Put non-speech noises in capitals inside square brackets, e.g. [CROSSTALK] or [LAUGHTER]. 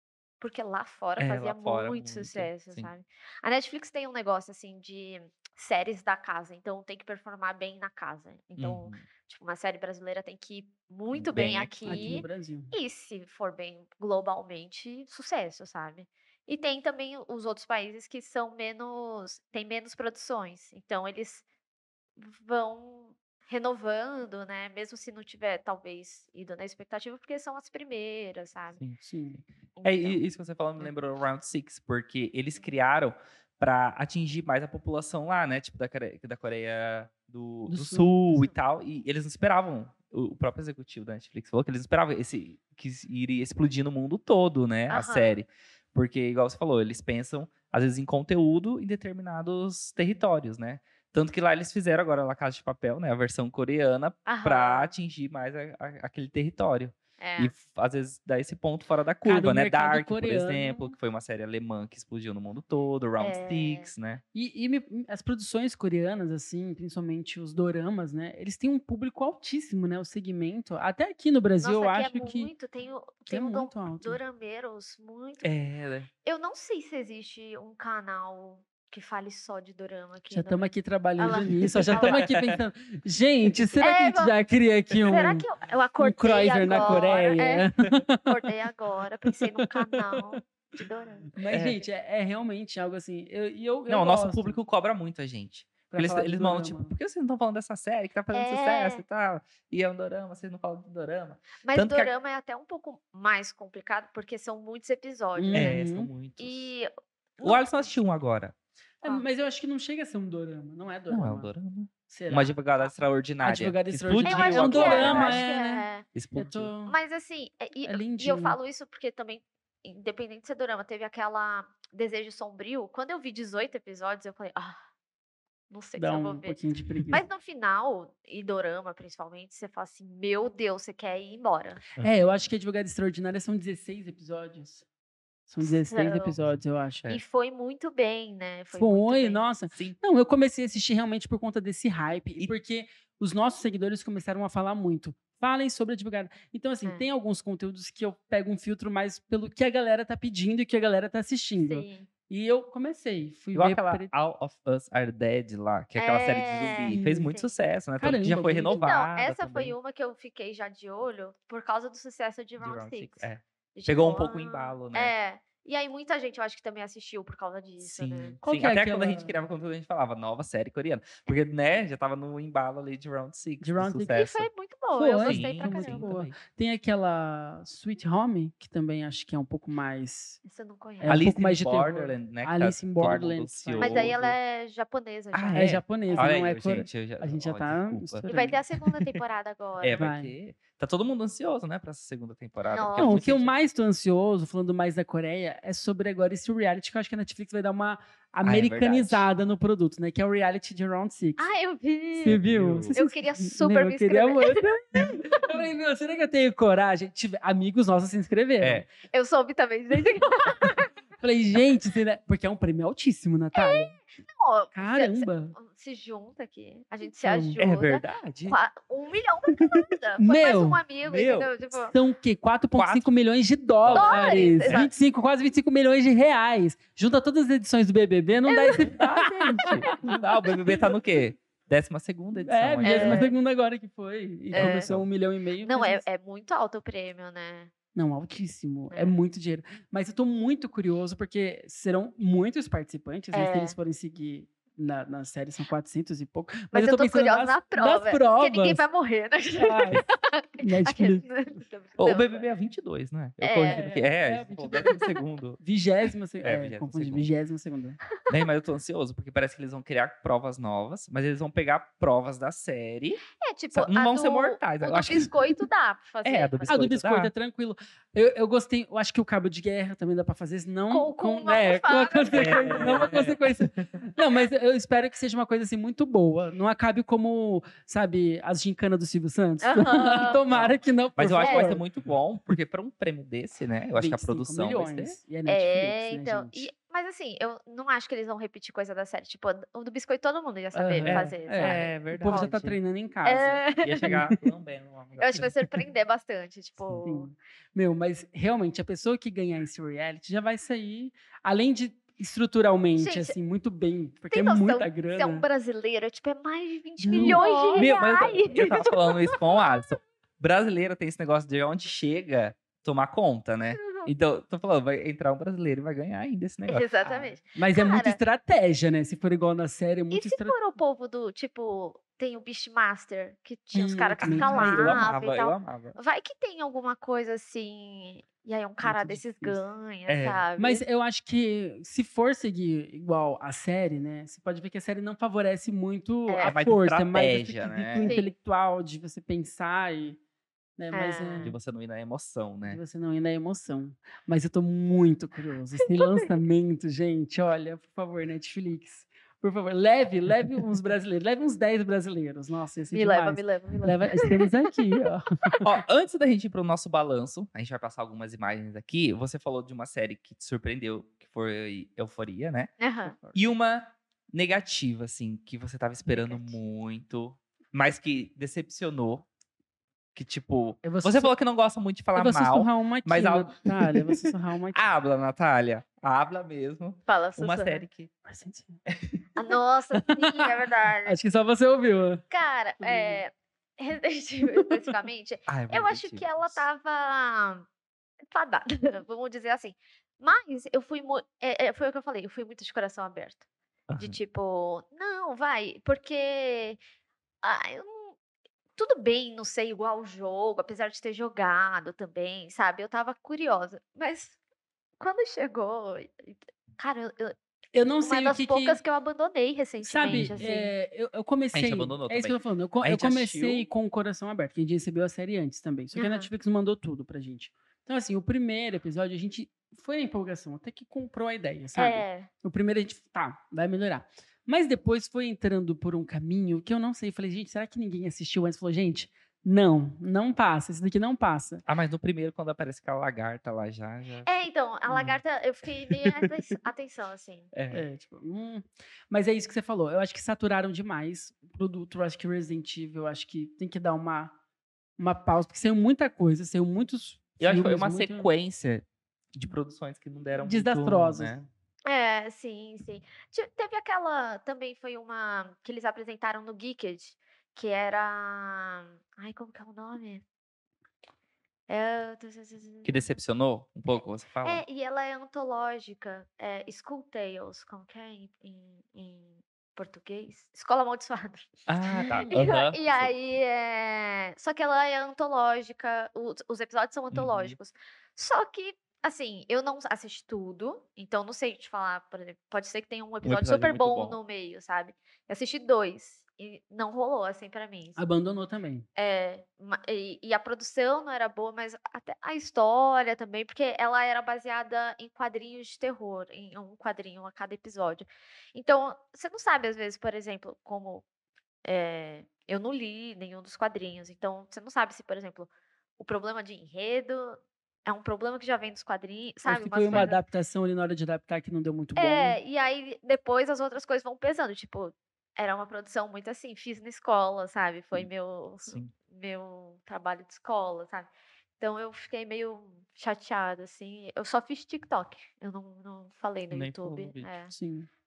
Porque lá fora É, lá fazia fora, muito muito, sucesso, sim. sabe? A Netflix tem um negócio assim de séries da casa, então tem que performar bem na casa. Então, Uhum. tipo, uma série brasileira tem que ir muito Bem bem, aqui. Aqui aqui no Brasil. e se for bem globalmente, sucesso, sabe? E tem também o- os outros países que são menos. têm menos produções. Então eles vão renovando, né? Mesmo se não tiver, talvez, ido na expectativa, porque são as primeiras, sabe? Sim. Sim. É, Então, e isso que você falou me lembrou o Round Six, porque eles criaram pra atingir mais a população lá, né? Tipo, da Coreia, da Coreia do, Do do Sul. Sul e tal. E eles não esperavam o o próprio executivo da Netflix falou que eles esperavam esse, que isso iria explodir no mundo todo, né? A Aham. série. Porque, igual você falou, eles pensam, às vezes, em conteúdo em determinados territórios, né? Tanto que lá eles fizeram agora La Casa de Papel, né? A versão coreana, Aham, pra atingir mais a- a- aquele território. é. E f- às vezes dá esse ponto fora da Cara, o curva, né? mercado Dark, coreano- por exemplo, que foi uma série alemã que explodiu no mundo todo, Round É. Six, né? E, e me- as produções coreanas, assim, principalmente os doramas, né? Eles têm um público altíssimo, né? O segmento. Até aqui no Nossa, Brasil, eu aqui acho é que, muito, tem, o- que é tem um dom- muito alto. dorameiros muito. É, né? Eu não sei se existe um canal que fale só de dorama aqui. Já no estamos aqui trabalhando Ah lá. nisso, ó, já Ah lá. estamos aqui pensando. [LAUGHS] Gente, será que a É, gente vamos- já cria aqui um, Será que eu, eu um acordei Kreuzer agora? na Coreia? É, acordei agora, pensei num canal de dorama. [LAUGHS] Mas, É. gente, é, é realmente algo assim. Eu, e eu, eu Não, o nosso gosto público cobra muito a gente. pra Porque Eles, falar de eles mandam, dorama. tipo, por que vocês não estão falando dessa série que tá fazendo É. sucesso e tal? E é um dorama, vocês não falam do dorama. Mas Tanto que a- dorama é até um pouco mais complicado, porque são muitos episódios, Hum. né? É, são Uhum. muitos. E O Alisson assistiu um agora. É, mas eu acho que não chega a ser um dorama, não é dorama. Não é um dorama. Será? Uma advogada extraordinária. Advogada Explodiu eu extraordinária. acho É um que é, eu dorama, acho é, que né? Eu Explodiu. tô... Mas assim, é- e, É e eu lindinho. falo isso porque também, independente de ser dorama, teve aquela Desejo Sombrio. Quando eu vi 18 episódios, eu falei, ah, não sei se Dá eu vou um ver. pouquinho de [LAUGHS] preguiça. Mas no final, e dorama principalmente, você fala assim, meu Deus, você quer ir embora. É, eu acho que Advogada Extraordinária são 16 episódios. São 16 São. episódios, eu acho. É. É. E foi muito bem, né? Foi, muito bem. nossa. Sim. Não, eu comecei a assistir realmente por conta desse hype. E E- porque os nossos seguidores começaram a falar muito. Falem sobre advogada. Então, assim, É. tem alguns conteúdos que eu pego um filtro mais pelo que a galera tá pedindo e que a galera tá assistindo. Sim. E eu comecei. Fui Igual ver. aquela pre- All of Us Are Dead lá, que é aquela série de É. zumbi. Fez muito Sim. sucesso, né? Tanto que já Caramba, foi bonito. Então, Então, renovada. essa também. foi uma que eu fiquei já de olho por causa do sucesso de de Round Round Six, Six. é. De Pegou um falar, pouco o embalo, né? É. E aí muita gente eu acho que também assistiu por causa disso, Sim, né? Qual sim. que é até quando a gente aquela- criava conteúdo, a gente falava nova série coreana. Porque, né, já tava no embalo ali de Round Six. De do Round Six. E E sucesso. foi muito bom, eu Foi, gostei Sim, pra foi sim, muito caramba. boa. também. Tem aquela Sweet Home, que também acho que é um pouco mais. Você não conhece. É um Alice pouco mais in de terror. Borderland, né? que Alice tá in todo mundo Borderland, ansioso. Mas aí ela é japonesa já. Ah, É, é? japonesa, Olha não aí, é core- gente, eu já, a gente já ó, tá desculpa. E vai Caramba. ter a segunda temporada agora. É, vai, Vai. ter. Tá todo mundo ansioso, né, pra essa segunda temporada. porque é Não, o muita que eu gente- mais tô ansioso, falando mais da Coreia, é sobre agora esse reality que eu acho que a Netflix vai dar uma Ah, é verdade. americanizada no produto, né? Que é o reality de Round Six. Ah, eu vi! Você viu? Eu Você- Eu queria Meu, super eu me inscrever. queria muito. Eu falei, meu, será que eu tenho coragem? Tive- amigos nossos se inscreveram. É, Eu soube também. gente. Falei, gente, será... porque é um prêmio altíssimo, É, Natália. Ó, Caramba. Se junta aqui, a gente se Então, é ajuda. é verdade. Qua- Um milhão pra [LAUGHS] cada. Foi mais Meu, um amigo, meu. entendeu? Tipo, São o quê? 4,5 Quatro milhões de dólares. É Dólares, exato. 25, quase 25 milhões de reais. Junta todas as edições do BBB, não É. dá esse [LAUGHS] Ah, gente. Não dá, o BBB tá no quê? Décima segunda edição. É, ainda, né? 22 segunda agora que foi. E É. começou um milhão e meio. não, mas é, isso- é muito alto o prêmio, né? Não, altíssimo. É. É. muito dinheiro. Mas eu tô muito curioso, porque serão muitos participantes, né? Se É. eles forem seguir na, na série, são 400 e pouco. Mas, Mas, eu, tô, tô pensando curiosa nas, na prova. Nas Porque provas. ninguém vai morrer, [LAUGHS] né? Ai, [LAUGHS] Né, tipo, Netflix. [LAUGHS] Aquele- né, Ô, O Não, BBB é 22, né? Eu Então, É. corrigindo que é, É, pô, décimo segundo. Vigésima segunda. É, É, vigésima confundi. segunda. Vigésima segunda. Né, mas eu tô ansioso, porque parece que eles vão criar provas novas, mas eles vão pegar provas da série. É, tipo, Sabe, não a vão ser do- mortais, O eu do acho que- biscoito dá [LAUGHS] pra fazer. É, a do mas- Ah, do Biscoito, biscoito dá? é tranquilo. Eu, eu gostei. Eu acho que o cabo de guerra também dá pra fazer. Não Com- com uma é, com uma almofada. consequência. Não uma É. consequência. Não, mas eu espero que seja uma coisa assim muito boa. Não acabe como, sabe, as gincanas do Silvio Santos. [LAUGHS] Aham. Tomara que não. Mas por eu acho que vai favor. ser muito bom, porque pra um prêmio desse, né? Eu acho que a 25 produção vai ser. milhões. E é Netflix, né, É, então. gente? e- mas assim, eu não acho que eles vão repetir coisa da série. Tipo, o do biscoito todo mundo ia saber Aham. fazer. É, sabe? O povo já tá treinando em casa. É, Ia chegar lambendo um assim. lá. [LAUGHS] eu acho que vai surpreender bastante. Tipo, Sim. Meu, mas realmente, a pessoa que ganhar esse reality já vai sair, além de estruturalmente, Gente, assim, muito bem, porque tem é noção muita se é um grana. brasileiro, é, tipo, é mais de 20 Não. milhões de Meu, mas reais. eu, [LAUGHS] ta- eu tava falando isso com o Alisson. Brasileiro tem esse negócio de onde chega tomar conta, né? Uhum. Então, tô falando, vai entrar um brasileiro e vai ganhar ainda esse ah, negócio. Exatamente. Mas é muita Cara. estratégia, né? Se for igual na série, é e muita se estratégia. for o povo do, tipo, tem o Beastmaster, que tinha os Hum, caras que também. Ah, Ah, eu escalavam amava, e eu tal. amava. Vai que tem alguma coisa assim E aí um cara Muito desses difícil. ganha, É. sabe? Mas eu acho que se for seguir igual a série, né? Você pode ver que a série não favorece muito É. a É mais força, é mais esse estratégia, né? quesito Sim. intelectual de você pensar e. Né? Mas É. De é, você não ir na emoção, de né? você não ir na emoção. Mas eu tô muito curioso. [LAUGHS] Esse lançamento, gente, olha, por favor, Netflix. Por favor, leve, leve uns brasileiros, leve uns 10 brasileiros. Nossa, esse me leva, me leva, me leva. leva. Estamos aqui, ó. Ó, antes da gente ir pro nosso balanço, a gente vai passar algumas imagens aqui. Você falou de uma série que te surpreendeu, que foi Euforia, né? [LAUGHS] Aham. E uma negativa, assim, que você tava esperando Negativa. muito, mas que decepcionou. Que, tipo, Eu vou você falou que não gosta muito de falar eu vou mal. sussurrar uma aqui, mas algo- Natália, eu vou [LAUGHS] sussurrar uma aqui. Habla, Natália. Habla mesmo. Fala, Uma Susana. série que. Faz sentido. Ah, nossa, sim, [LAUGHS] é verdade. Acho que só você ouviu. Cara, Tudo [LAUGHS] é. Resident Evil, [LAUGHS] especificamente, Ai, eu meu acho que Deus. ela tá tava fadada, [LAUGHS] vamos dizer assim. Mas eu fui. mu- é, é, foi o que eu falei, eu fui muito de coração aberto. De Aham. tipo, não, vai, porque. ah, eu não- tudo bem, não sei, igual o jogo, apesar de ter jogado também, sabe? Eu tava curiosa. Mas quando chegou. e- e- Cara, eu, eu- Eu não uma sei das o que poucas que... que... eu abandonei recentemente. Sabe, assim. é, eu, eu comecei... abandonou É isso que eu tô falando. Eu, co- A eu gente comecei assistiu. com o coração aberto, que a gente recebeu a série antes também. Só que a Aham. Netflix mandou tudo pra gente. Então, assim, o primeiro episódio, a gente foi na empolgação, até que comprou a ideia, sabe? É, O primeiro a gente, tá, vai melhorar. Mas depois foi entrando por um caminho que eu não sei. Falei, gente, será que ninguém assistiu antes? Falou, gente, não, não passa. Isso daqui não passa. Ah, mas no primeiro, quando aparece aquela lagarta lá já. já... É, então, a Hum. lagarta, eu fiquei meio aten- atenção, assim. É. É, tipo, hum. Mas é isso que você falou. Eu acho que saturaram demais o produto. Eu acho que Resident Evil, eu acho que tem que dar uma, uma pausa, porque saiu muita coisa, saiu muitos. Eu acho que foi filmes, uma muito- sequência de produções que não deram muito, Desastrosas. né? É, sim, sim. Te- Teve aquela, também foi uma que eles apresentaram no Geeked, que era... Ai, como que é o nome? É, eu tô- Que decepcionou um pouco, você fala? É, e ela é antológica, é School Tales, como que é em, em- em português? Escola Amaldiçoada. Ah, tá. [LAUGHS] E a- aham, E sei. aí, é... só que ela é antológica, os, os episódios Uhum. são antológicos. Só que, assim, eu não assisti tudo, então não sei te falar, por exemplo, pode ser que tenha um episódio, episódio super muito bom, bom. no meio, sabe? Eu assisti dois e não rolou, assim, pra mim. Abandonou também. É, ma- e, e a produção não era boa, mas até a história também, porque ela era baseada em quadrinhos de terror, em um quadrinho a cada episódio. Então, você não sabe, às vezes, por exemplo, como. é, eu não li nenhum dos quadrinhos, então você não sabe se, por exemplo, o problema de enredo é um problema que já vem dos quadrinhos, Acho sabe? que umas foi uma coisas- adaptação ali na hora É, de né? adaptar que não deu muito bom. é, e aí depois as outras coisas vão pesando. Tipo, era uma produção muito assim, fiz na escola, sabe? Foi meu, Sim. meu trabalho de escola, sabe? Então eu fiquei meio chateada, assim. Eu só fiz TikTok. Eu não, não falei no Nem um falou no YouTube. vídeo. é. Sim.